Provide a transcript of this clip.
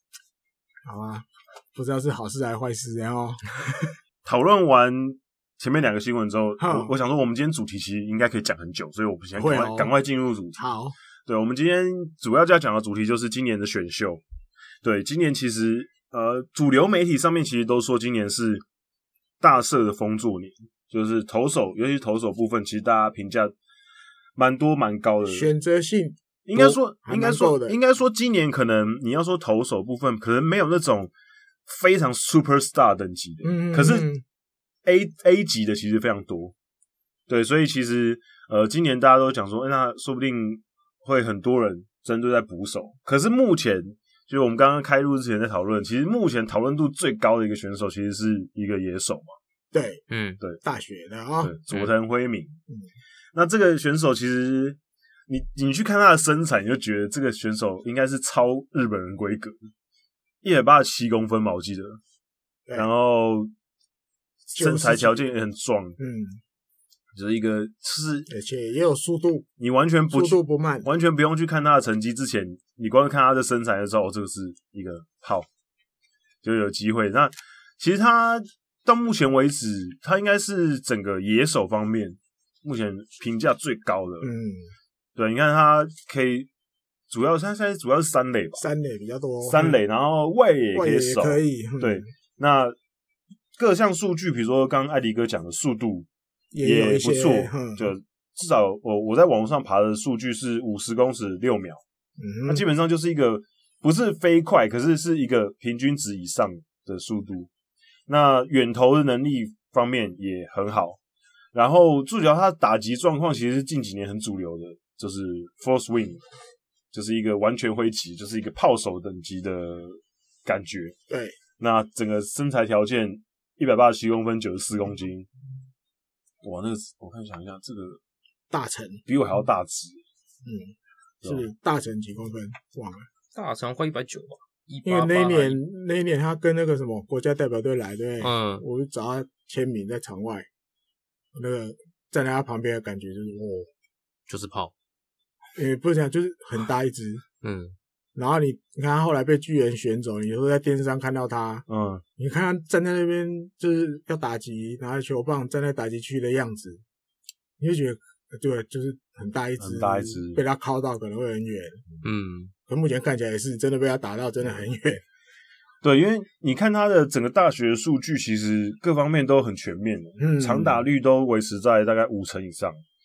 好吧，不知道是好事还是坏事。哦然后，讨论完。前面两个新闻之后，哼我我想说，我们今天主题其实应该可以讲很久，所以我们先赶会快哦赶快进入主题。好，对，我们今天主要就要讲的主题就是今年的选秀。对，今年其实呃，主流媒体上面其实都说今年是大赦的风作年，就是投手，尤其是投手部分，其实大家评价蛮多蛮高的。选择性应该说，还应该蛮够说，的应该说，今年可能你要说投手部分，可能没有那种非常 super star 等级的，嗯可是嗯 A A 级的其实非常多，对，所以其实呃，今年大家都讲说，诶那说不定会很多人针对在捕手，可是目前就是我们刚刚开录之前在讨论，其实目前讨论度最高的一个选手其实是一个野手嘛，对嗯，大学的啊对，，佐藤辉明嗯。那这个选手其实你你去看他的身材，你就觉得这个选手应该是超日本人规格，一百八十七公分吧，我记得，对然后身材90条件也很壮，嗯，就是一个就是而且也有速度，你完全不速去度不慢，完全不用去看他的成绩之前，你光看他的身材的时候，哦这个是一个号，就有机会。那其实他到目前为止，他应该是整个野手方面目前评价最高的。嗯，对，啊你看他可以，主要他现在主要是三垒吧，三垒比较多，三垒，然后外野也嗯可哦外以野守，可以，嗯对，那各项数据，比如说刚刚艾迪哥讲的速度也有一不些错，嗯就至少我我在网络上爬的数据是五十公尺六秒，嗯那、哼基本上就是一个不是飞快，可是是一个平均值以上的速度。那远投的能力方面也很好，然后注脚他的打击状况其实是近几年很主流的，就是 full swing，就是一个完全挥击，就是一个炮手等级的感觉。对，那整个身材条件一百八十七公分，九十四公斤，哇，那个我看想一下，这个大成，比我还要大只，嗯，对吧是大成几公分，忘了，大肠快一百九吧，一啊因为那一年那一年他跟那个什么国家代表队来，对不对，嗯，我就找他签名在场外，那个站在他旁边的感觉就是哦，就是炮，因为不是讲就是很大一只，嗯，然后你你看他后来被巨人选走，你有时候在电视上看到他，嗯，你看他站在那边就是要打击，拿着球棒站在打击区的样子，你就觉得呃对，就是很大一只，很大一只被他敲到可能会很远。嗯，可目前看起来也是真的被他打到真的很远，对，因为你看他的整个大学数据，其实各方面都很全面的，嗯，长打率都维持在大概五成以上，